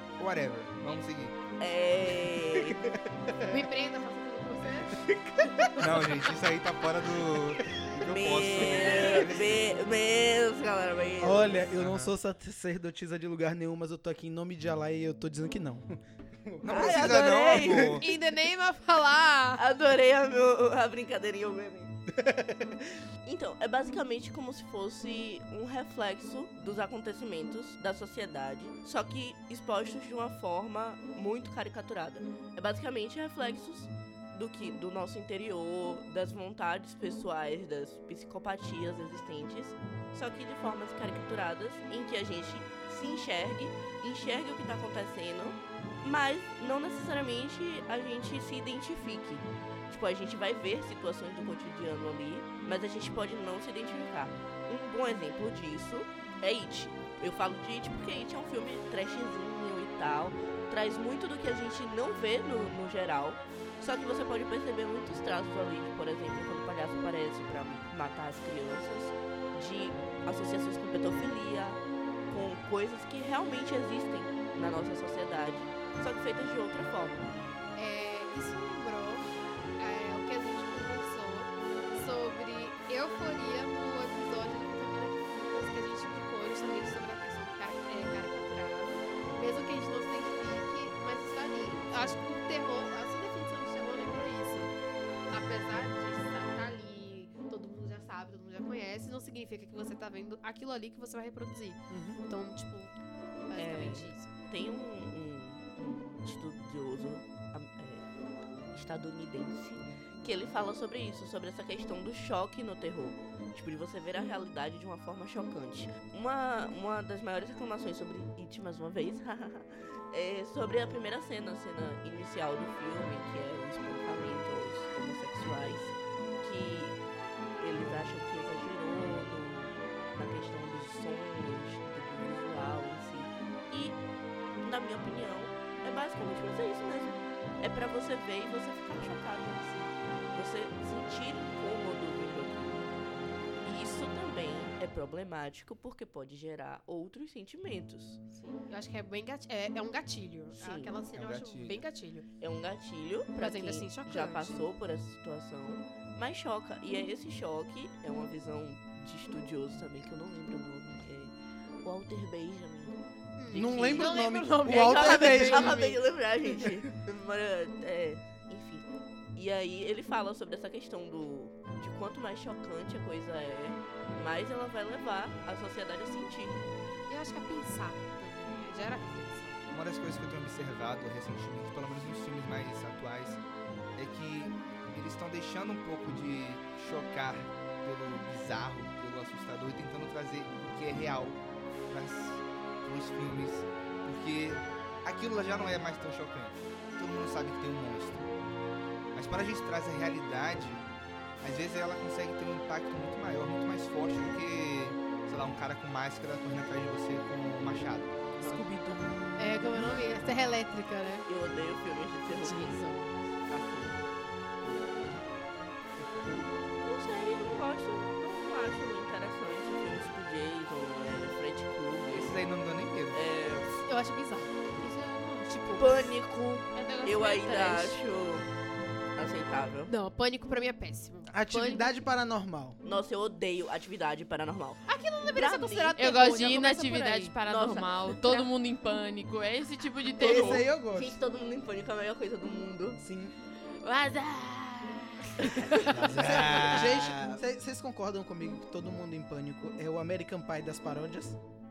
Whatever. Vamos seguir. É... Me prenda, faça tudo com você. Não, gente, isso aí tá fora do. do que eu Meu, posso. me- meus, galera, meus. Olha, eu não sou sacerdotisa de lugar nenhum, mas eu tô aqui em nome de Allah e eu tô dizendo que não. Não Ai, precisa, adorei. não, amor. In the name of Allah. Adorei a, meu- a brincadeirinha, o meme. Então, é basicamente como se fosse um reflexo dos acontecimentos da sociedade, só que expostos de uma forma muito caricaturada. É basicamente reflexos do que do nosso interior, das vontades pessoais, das psicopatias existentes, só que de formas caricaturadas em que a gente se enxergue, enxergue o que está acontecendo, mas não necessariamente a gente se identifique. Tipo, a gente vai ver situações do cotidiano ali, mas a gente pode não se identificar. Um bom exemplo disso é It. Eu falo de It porque It é um filme trashzinho e tal. Traz muito do que a gente não vê no, no geral. Só que você pode perceber muitos traços ali, de, por exemplo, quando o palhaço aparece pra matar as crianças, de associações com pedofilia, com coisas que realmente existem na nossa sociedade, só que feitas de outra forma. É, isso me lembrou é, o que a gente conversou sobre euforia no episódio de Vitamina de Frutas que a gente indicou justamente sobre a questão do cara é, caricaturado. Mesmo que a gente não se identifique, mas está ali. Eu acho que o terror, a sua definição de terror lembrou isso. Apesar de estar tá ali, todo mundo já sabe, todo mundo já conhece, não significa que você tá vendo aquilo ali que você vai reproduzir. Então, tipo, basicamente isso. Tem um, um- um estudioso am- é, estadunidense que ele fala sobre isso, sobre essa questão do choque no terror. Tipo, de você ver a realidade de uma forma chocante. Uma, uma das maiores reclamações sobre It, mais uma vez, é sobre a primeira cena, a cena inicial do filme, que é o espancamento aos homossexuais, que eles acham que exagerou no- na questão dos sons, do visual em si. E, na minha opinião, é basicamente você é isso mesmo. É pra você ver e você ficar chocado. Assim. Você sentir incômodo vindo aqui. E Isso também é problemático porque pode gerar outros sentimentos. Eu acho que é bem gati- é, é um gatilho. Sim, Aquela cena é um eu acho gatilho. bem gatilho. É um gatilho pra Mas quem ainda assim, chocante. já passou por essa situação, mas choca. E é esse choque, é uma visão de estudioso também, que eu não lembro o nome, é Walter Benjamin. Não lembro o Não nome. lembro o nome. O Walter acabei, Benjamin. acabei de lembrar, gente. Memória, é, enfim. E aí ele fala sobre essa questão do de quanto mais chocante a coisa é, mais ela vai levar a sociedade a sentir. Eu acho que é pensar também. Gera reflexão. Uma das coisas que eu tenho observado recentemente, pelo menos nos filmes mais atuais, é que eles estão deixando um pouco de chocar pelo bizarro, pelo assustador e tentando trazer o que é real para os filmes, porque aquilo já não é mais tão chocante. Todo mundo sabe que tem um monstro, mas quando a gente traz a realidade, às vezes ela consegue ter um impacto muito maior, muito mais forte do que, sei lá, um cara com máscara correndo atrás de você com um machado. É, como é o nome? É Serra Elétrica, né? Eu odeio filmes de terror. Assim. Não sei, não gosto, não acho interessante filmes tipo Jason, é, Fred Krueger, Esses aí não me dão nem medo. é, Eu acho bizarro. Isso é, não, tipo, Pânico, é um negócio eu meio ainda trash. acho aceitável. Não, pânico pra mim é Tá. péssimo. Atividade paranormal. Nossa, eu odeio atividade paranormal. Não deveria Pra ser mim, considerado Eu terror, gosto de já começa por inatividade aí. paranormal, todo mundo em pânico, é esse tipo de Esse terror. aí eu gosto. Gente, todo mundo em pânico é a melhor coisa do mundo. Sim. Mas, ah, Ah. Ah. Gente, cê- vocês concordam comigo que todo mundo em pânico é o American Pie das paródias?